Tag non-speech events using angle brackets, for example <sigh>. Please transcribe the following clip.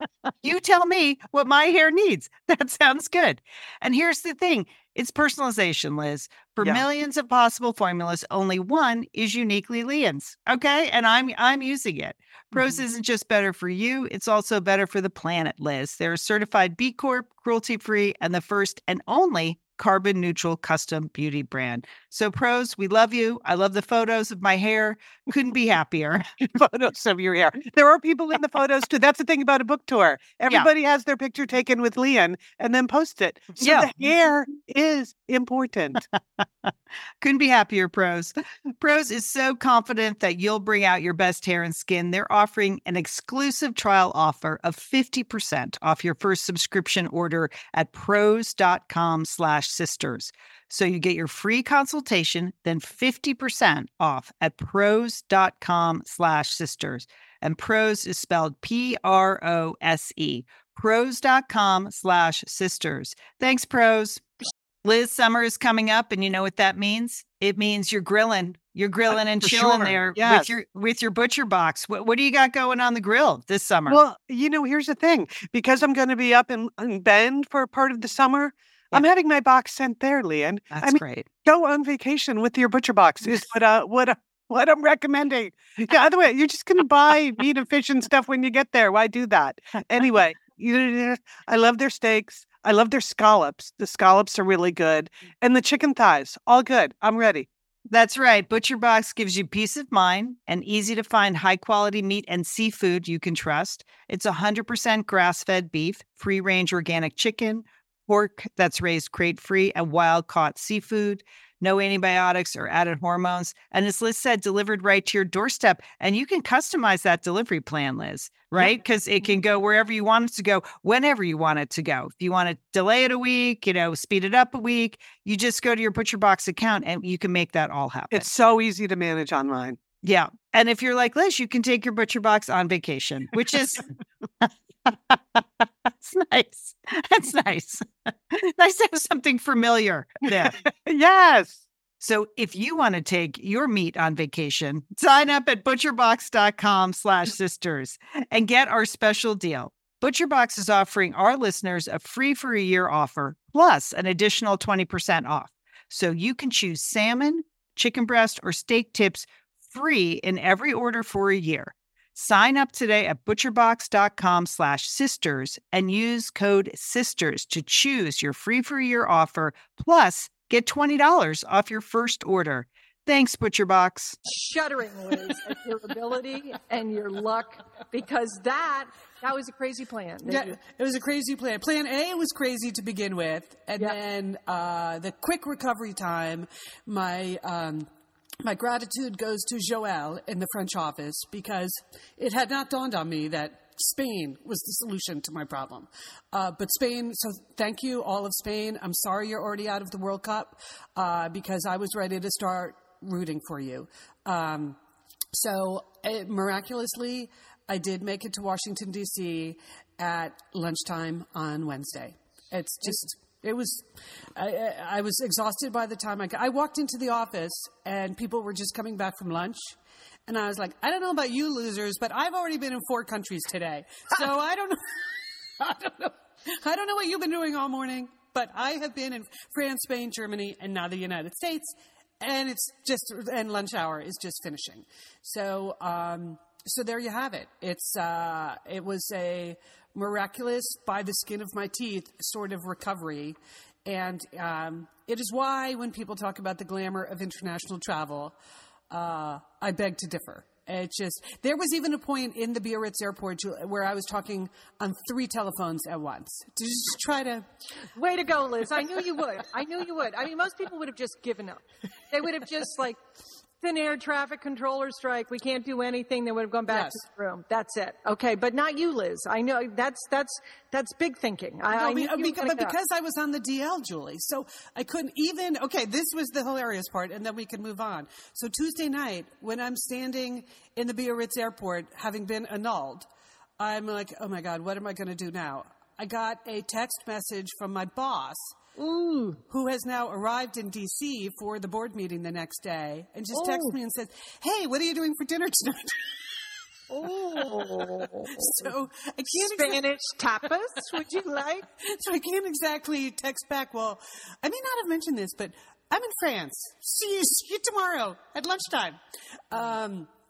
you tell me what my hair needs. <laughs> That sounds good. And here's the thing. It's personalization, Liz. For Yeah. millions of possible formulas, only one is uniquely Leanne's. Okay? And I'm I'm using it. Prose mm-hmm. isn't just better for you, it's also better for the planet, Liz. They're a certified B Corp, cruelty free, and the first and only carbon neutral custom beauty brand. So, Prose, we love you. I love the photos of my hair. Couldn't be happier. <laughs> <laughs> photos of your hair. There are people in the photos too. That's the thing about a book tour. <laughs> Everybody has their picture taken with Leanne and then post it. So Yeah. the hair is important. Couldn't be happier, Prose. Prose is so confident that you'll bring out your best hair and skin. They're offering an exclusive trial offer of 50% off your first subscription order at prose.com slash sisters. So you get your free consultation, then 50% off at prose.com slash sisters. And Prose is spelled P R O S E. Prose.com slash sisters. Thanks, Prose. Liz, summer is coming up, and you know what that means? It means you're grilling. You're uh, grilling and for chilling sure, there yes. with your with your butcher box. What, what do you got going on the grill this summer? Well, you know, here's the thing. Because I'm going to be up in, in Bend for part of the summer, I'm having my box sent there, Leanne. That's I mean, great. go on vacation with your butcher box is <laughs> what uh, what uh, what I'm recommending. Yeah, other way, you're just going to buy meat and fish and stuff when you get there. Why do that? Anyway, you, I love their steaks. I love their scallops. The scallops are really good, and the chicken thighs, all good. I'm ready. That's right. Butcher Box gives you peace of mind and easy to find high quality meat and seafood you can trust. It's 100% grass fed beef, free range organic chicken, pork that's raised crate free, and wild caught seafood. No antibiotics or added hormones. And as Liz said, delivered right to your doorstep. And you can customize that delivery plan, Liz, right? Because it can mm-hmm. go wherever you want it to go, whenever you want it to go. If you want to delay it a week, you know, speed it up a week, you just go to your Butcher Box account and you can make that all happen. It's so easy to manage online. Yeah. And if you're like Liz, you can take your butcher box on vacation, which is that's nice. That's nice. <laughs> nice to have something familiar there. <laughs> yes. So if you want to take your meat on vacation, sign up at butcherbox.com slash sisters and get our special deal. ButcherBox is offering our listeners a free for a year offer plus an additional 20% off. So you can choose salmon, chicken breast, or steak tips free in every order for a year. Sign up today at butcherbox.com slash sisters and use code sisters to choose your free for year offer plus get $20 off your first order. Thanks, ButcherBox. Shuddering, Liz, at your ability and your luck because that that was a crazy plan. that Yeah, you- it was a crazy plan. Plan A was crazy to begin with, and Yep. then uh, the quick recovery time. My um, my gratitude goes to Joël in the French office because it had not dawned on me that Spain was the solution to my problem. Uh, but Spain, so thank you, all of Spain. I'm sorry you're already out of the World Cup uh, because I was ready to start rooting for you. Um, so it, miraculously, I did make it to Washington, D.C. at lunchtime on Wednesday. It's just. It was, I, I was exhausted by the time I got, I walked into the office and people were just coming back from lunch. And I was like, I don't know about you losers, but I've already been in four countries today. So <laughs> I don't know. <laughs> I don't know. I don't know what you've been doing all morning, but I have been in France, Spain, Germany, and now the United States. And it's just, and lunch hour is just finishing. So, um, so there you have it. It's, uh, it was a miraculous, by the skin of my teeth sort of recovery. And um, it is why when people talk about the glamour of international travel, uh, I beg to differ. It just there was even a point in the Biarritz airport where I was talking on three telephones at once to just try to. Way to go, Liz! I knew you would. I knew you would. I mean, most people would have just given up. They would have just like an air traffic controller strike. We can't do anything. They would have gone back Yes. to the room. That's it. Okay, but not you, Liz. I know that's that's that's big thinking. I, No, I be- knew uh, you were beca- gonna but because I was on the DL, Julie, so I couldn't even. Okay, this was the hilarious part, and then we can move on. So Tuesday night, when I'm standing in the Biarritz airport, having been annulled, I'm like, oh my god, what am I going to do now? I got a text message from my boss. Who has now arrived in DC for the board meeting the next day and just texted Oh. me and said, Hey, what are you doing for dinner tonight? oh, <laughs> so I can't exa- Spanish tapas. Would you like? <laughs> so I can't exactly text back. Well, I may not have mentioned this, but I'm in France. See you, see you tomorrow at lunchtime. Um,